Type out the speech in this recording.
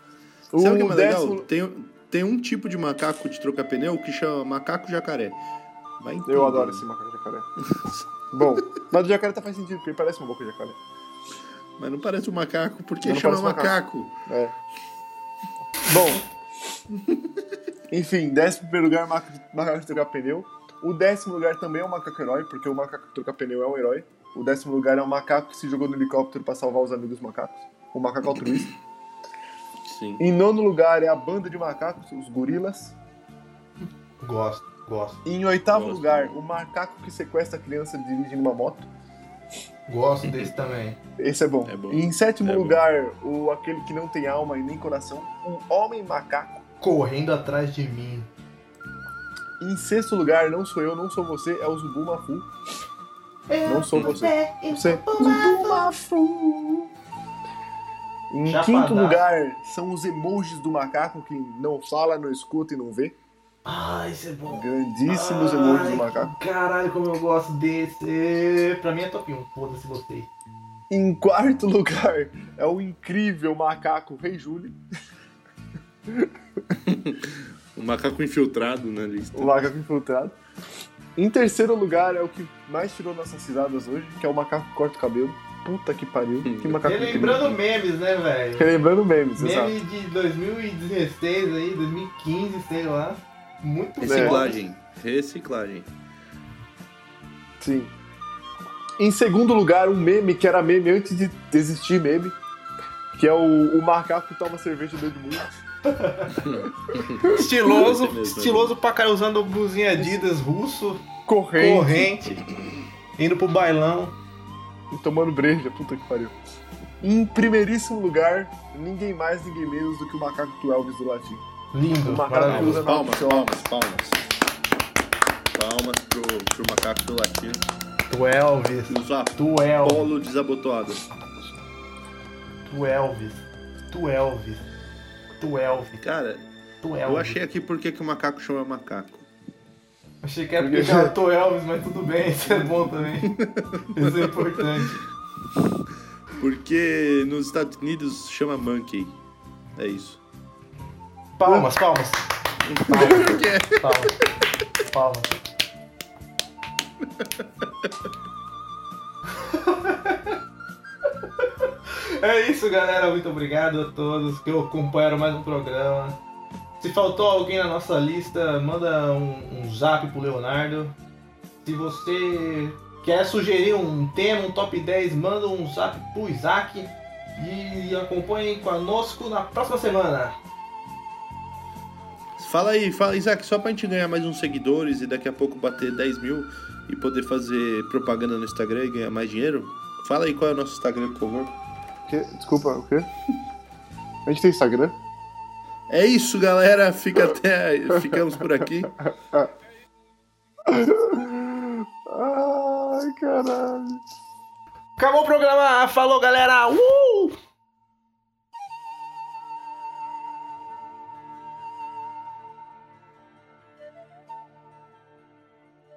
Sabe o que é mais décimo- legal? Tem, tem um tipo de macaco de trocar pneu que chama macaco jacaré. Vai né? entender. Eu adoro esse macaco jacaré. Bom, mas o jacaré tá faz sentido, porque ele parece uma boca de jacaré. Mas não parece um macaco, porque Não chama parece macaco. macaco. É. Bom. Enfim, décimo primeiro lugar, maca- macaco de trocar pneu. O décimo lugar também é um macaco herói, porque o macaco que troca pneu é um herói. O décimo lugar é um macaco que se jogou no helicóptero pra salvar os amigos macacos. O macaco altruísta. Sim. Em nono lugar é a banda de macacos, os gorilas. Gosto, gosto. E em oitavo Gosto. lugar, o macaco que sequestra a criança dirigindo uma moto. Gosto desse também. Esse é bom. É bom. E em sétimo É bom. lugar, o aquele que não tem alma e nem coração, o homem macaco. Correndo atrás de mim. Em sexto lugar, não sou eu, não sou você, é o Zubu Mafu. não sou você. Você. Zubu Mafu. Em Chapadá. quinto lugar, são os emojis do macaco que não fala, não escuta e não vê. Ai, isso é bom. Grandíssimos emojis do Ai, macaco. Caralho, como eu gosto desse. Pra mim é top 1, foda-se vocês. Em quarto lugar, é o incrível macaco Rei Júlio. Um macaco infiltrado né, na lista. O macaco infiltrado. Em terceiro lugar, é o que mais tirou nossas risadas hoje, que é o macaco que corta o cabelo. Puta que pariu. Que macaco Relembrando memes, né, incrível. velho? Relembrando memes, exato. Meme de 2016 aí, 2015, sei lá. Muito bom. Reciclagem. Reciclagem. Sim. Em segundo lugar, um meme que era meme antes de existir meme, que é o, o macaco que toma cerveja do Edmundo. Estiloso, Esse mesmo, né? estiloso pra caralho, usando blusinha Adidas russo, Correndo. corrente, indo pro bailão. E tomando breja, puta que pariu. Em primeiríssimo lugar, ninguém mais, ninguém menos do que o macaco do Elvis do Latim. Lindo, O macaco maravilhoso. usa- Palmas, palmas, palmas. Palmas pro, pro macaco do latino. Tu é Elvis, Nos apolo tu é Elvis, desabotoado. tu é Elvis, tu é Elvis, tu é Elvis, Cara, tu é É um Elvis. eu achei aqui por que que o macaco chama macaco. Achei que era porque já tô Elvis, mas tudo bem, isso é bom também. Isso é importante. Porque nos Estados Unidos chama monkey. É isso. Palmas, palmas. Palmas, palmas. palmas. É isso, galera. Muito obrigado a todos que acompanharam mais um programa. Se faltou alguém na nossa lista, manda um, um zap pro Leonardo. Se você quer sugerir um tema, um top 10, manda um zap pro Isaac. E acompanhem conosco na próxima semana. Fala aí, fala, Isaac, só pra gente ganhar mais uns seguidores e daqui a pouco bater 10 mil e poder fazer propaganda no Instagram e ganhar mais dinheiro. Fala aí qual é o nosso Instagram, por favor. Que- Desculpa, o quê? A gente tem Instagram? É isso, galera. Fica até. Ficamos por aqui. Ai, caralho. Acabou o programa. Falou, galera. Uh!